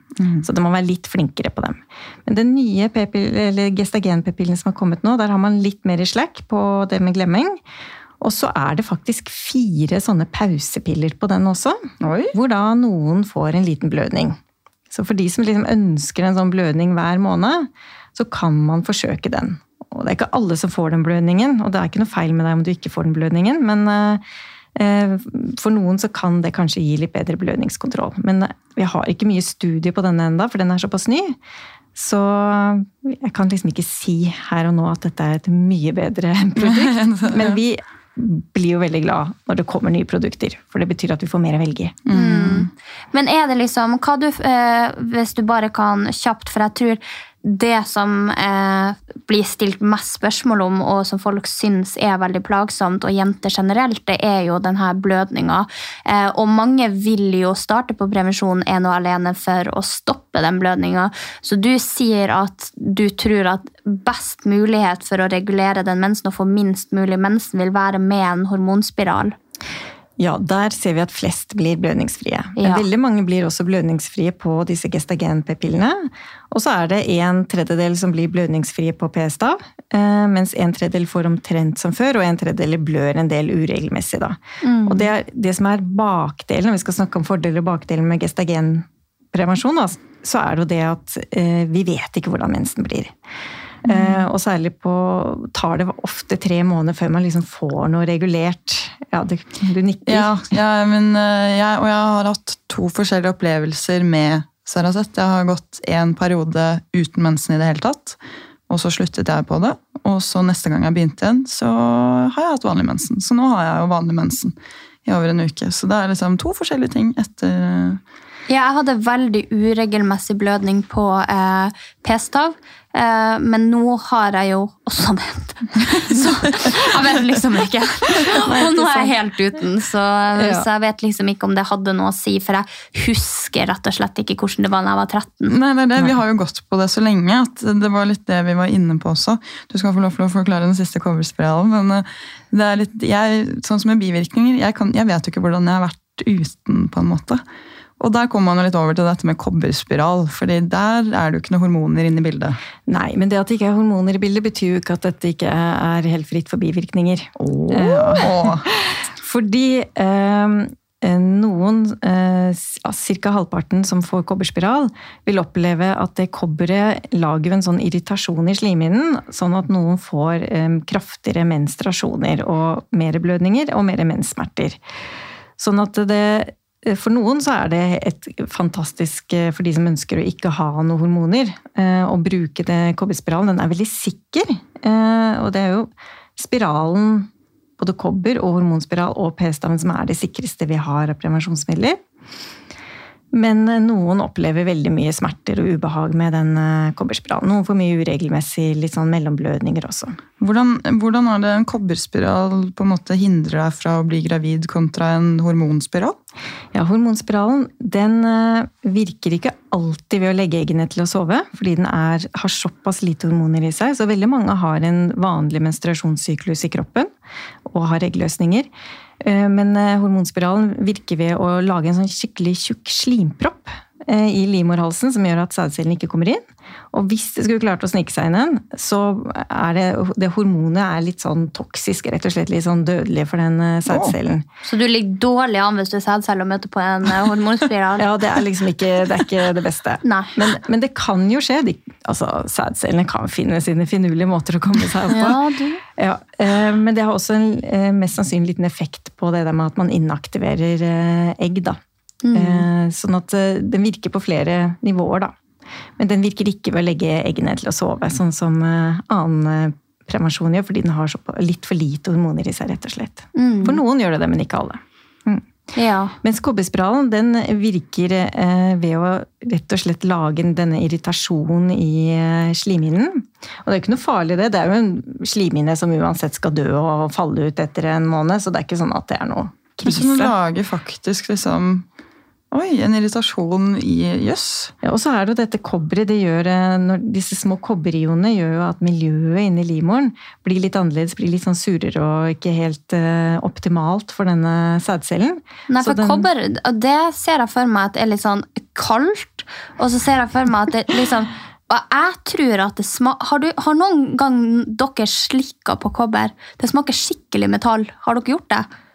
Mm. Så du må være litt flinkere på dem. Men den nye gestagen-p-pillen som har kommet nå, der har man litt mer slack på det med glemming. Og så er det faktisk fire sånne pausepiller på den også. Oi. Hvor da noen får en liten blødning. Så for de som liksom ønsker en sånn blødning hver måned, så kan man forsøke den. Og det er ikke alle som får den blødningen, og det er ikke noe feil med deg om du ikke får den blødningen, men eh, for noen så kan det kanskje gi litt bedre blødningskontroll. Men eh, vi har ikke mye studie på denne enda, for den er såpass ny. Så jeg kan liksom ikke si her og nå at dette er et mye bedre produkt. Men vi blir jo veldig glad når det kommer nye produkter, for det betyr at vi får mer å velge i. Mm. Men er det liksom hva du, eh, Hvis du bare kan kjapt, for jeg tror det som eh, blir stilt mest spørsmål om, og som folk syns er veldig plagsomt, og jenter generelt, det er jo denne blødninga. Eh, og mange vil jo starte på prevensjon ene og alene for å stoppe den blødninga. Så du sier at du tror at best mulighet for å regulere den mensen og få minst mulig mensen, vil være med en hormonspiral? Ja, der ser vi at flest blir blødningsfrie. Men veldig mange blir også blødningsfrie på disse gestagen-p-pillene. Og så er det en tredjedel som blir blødningsfrie på p-stav, eh, mens en tredjedel får omtrent som før, og en tredjedel blør en del uregelmessig. Da. Mm. Og det, er, det, som er bakdelen, når vi skal snakke om fordeler og bakdelen med gestagen prevensjon, så er det jo det at eh, vi vet ikke hvordan mensen blir. Mm. og særlig på tar det ofte tre måneder før man liksom får noe regulert. Ja, du, du nikker. Ja, ja men eh, jeg, og jeg har hatt to forskjellige opplevelser med Saracet. Jeg har gått en periode uten mensen i det hele tatt. Og så sluttet jeg på det. Og så neste gang jeg begynte igjen, så har jeg hatt vanlig mensen. Så nå har jeg jo vanlig mensen i over en uke. Så det er liksom to forskjellige ting etter Ja, jeg hadde veldig uregelmessig blødning på eh, p-stav. Eh, men nå har jeg jo også ment Så jeg vet liksom ikke. Og nå er jeg helt uten, så, så, jeg vet liksom ikke om det hadde noe å si. For jeg husker rett og slett ikke hvordan det var da jeg var 13. Nei, det det. Vi har jo gått på det så lenge at det var litt det vi var inne på også. Du skal få lov til å forklare den siste coverspiralen, men eh, det er litt, jeg, sånn som med bivirkninger, jeg, kan, jeg vet jo ikke hvordan jeg har vært uten, på en måte. Og der kommer man jo litt over til dette med kobberspiral, fordi der er det jo ikke noen hormoner inne i bildet. Nei, men det at det ikke er hormoner i bildet, betyr jo ikke at dette ikke er helt fritt for bivirkninger. Oh. fordi eh, noen, eh, ca. halvparten som får kobberspiral, vil oppleve at det kobberet lager en sånn irritasjon i slimhinnen, sånn at noen får eh, kraftigere menstruasjoner og mer blødninger og mer menssmerter. Sånn at det for noen så er det et fantastisk, eh, for de som ønsker å ikke ha noen hormoner, eh, å bruke det kobberspiralen. Den er veldig sikker. Og det er jo spiralen, både kobber og hormonspiral og p-staven, som er det sikreste vi har av prevensjonsmidler. Men noen opplever veldig mye smerter og ubehag med den kobberspiralen. Noen får mye uregelmessig litt sånn mellomblødninger også. Hvordan, hvordan er det en kobberspiral på en måte hindrer deg fra å bli gravid kontra en hormonspiral? Ja, Hormonspiralen den eh, virker ikke alltid ved å legge eggene til å sove, fordi den er, har såpass lite hormoner i seg. Så veldig mange har en vanlig menstruasjonssyklus i kroppen og har eggløsninger. Eh, Men eh, hormonspiralen virker ved å lage en sånn skikkelig tjukk slimpropp i livmorhalsen som gjør at sædcellene ikke kommer inn. Og hvis det skulle klart å snike seg inn en, så er det, det hormonet er litt sånn toksisk, rett og slett litt sånn dødelig for den sædcellen. Oh. Så du ligger dårlig an hvis du er sædcelle og møter på en eh, hormonspiral? Ja, det er liksom ikke det, ikke det beste. Men, men det kan jo skje. De, altså, sædcellene kan finne sine finurlige måter å komme seg opp på. Ja, du. Ja, eh, men det har også en eh, mest sannsynlig liten effekt på det der med at man inaktiverer eh, egg. da. Eh, Sånn at eh, den virker på flere nivåer, da. Men den virker ikke ved å legge eggene til å sove, sånn som eh, annen prevensjon gjør, fordi den har så, litt for lite hormoner i seg, rett og slett. For noen gjør det det, men ikke alle. Ja. Mens kobberspiralen den virker eh, ved å rett og slett lage denne irritasjonen i eh, slimhinnen. Og det er jo ikke noe farlig det, det er jo en slimhinne som uansett skal dø og falle ut etter en måned, så det er ikke sånn at det er noe Hvis den krise. lager faktisk liksom Oi, en irritasjon i jøss. Ja, og så er det jo dette kobberet, det eh, disse små kobberionene gjør jo at miljøet inni livmoren blir litt annerledes, blir litt sånn surere og ikke helt uh, optimalt for denne sædcellen. Nei, Så for den- kobber, og det ser jeg for meg at det er litt sånn kaldt, og så ser jeg for meg at det liksom og jeg tror at det smaker har, har noen gang dere slikka på kobber? Det smaker skikkelig metall. Har dere gjort det?